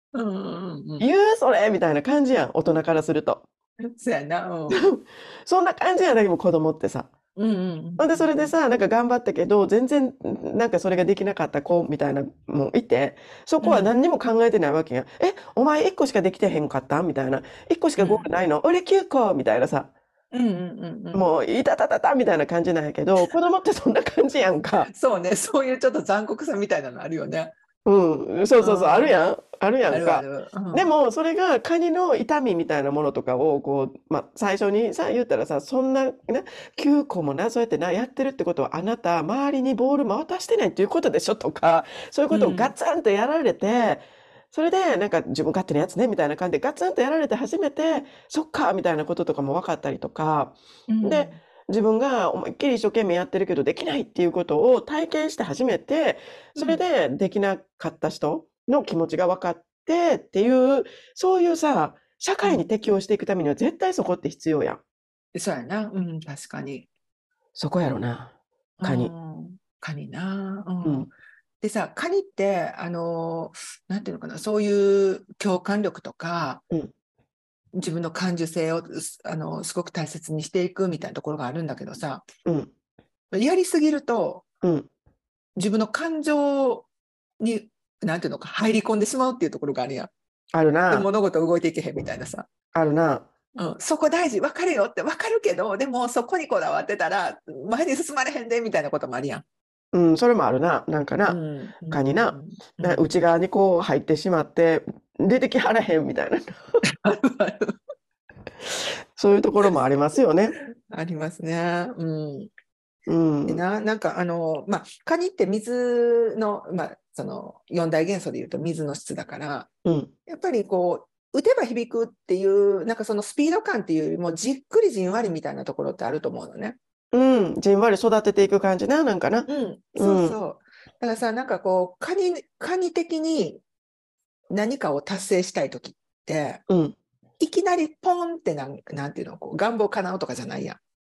うん、うん、言うそれみたいな感じやん、大人からすると。そうやな。 うん、そんな感じやん、でも子供ってさ。うん、うん、ほんで、それでさ、なんか頑張ったけど、全然、なんかそれができなかった子みたいなのもいて、そこは何にも考えてないわけやん。え、お前1個しかできてへんかったみたいな。1個しかゴールないの俺9個みたいなさ。うん、うん、うん、うん。もう、いたたたたみたいな感じなんやけど、子供ってそんな感じやんか。そうね、そういうちょっと残酷さみたいなのあるよね。うん。そうそうそう、あーあるやん。あるやあんるあか。る。うんでも、それがカニの痛みみたいなものとかを、こう、まあ、最初にさ、言ったらさ、そんな、な、9個もな、そうやってな、やってるってことは、あなた、周りにボール回してないっていうことでしょとか、そういうことうをんガツンとやられて、それで、なんか、自分勝手なやつね、みたいな感じで、ガツンとやられて初めて、そっか、みたいなこととかも分かったりとか、うんで自分が思いっきり一生懸命やってるけどできないっていうことを体験して初めて、それでできなかった人の気持ちが分かってっていう、そういうさ、社会に適応していくためには絶対そこって必要やん。そうやな、うん、確かに。そこやろな。カニうん。カニな、うん。うん。でさ、カニって、あのー、なんていうのかな、そういう共感力とか、うん自分の感受性を、すあのー、すごく大切にしていくみたいなところがあるんだけどさ、うん。やりすぎると、うん。自分の感情になんていうのか、入り込んでしまうっていうところがあるやん。あるな、物事動いていけへんみたいなさ。あるな。うん、そこ大事、わかるよってわかるけど、でもそこにこだわってたら、前に進まれへんでみたいなこともあるやん。うん、それもあるな。なんかな、うん他にな。うんな内側にこう入ってしまって、出てきはらへんみたいな、 あるあるそういうところもありますよね。 ありますね。うん。うんで。な、なんかあの、まあ、カニって水の、まあ、その四大元素でいうと水の質だから、うん。やっぱりこう、打てば響くっていう、なんかそのスピード感っていうよりも、じっくりじんわりみたいなところってあると思うのね。うん。じんわり育てていく感じな、なんかな。うん、そうそう。だからさ、なんかこう、カニ、カニ的に何かを達成したいときって、うん。いきなりポンってなん、なんていうの、こう願望叶うとかじゃないや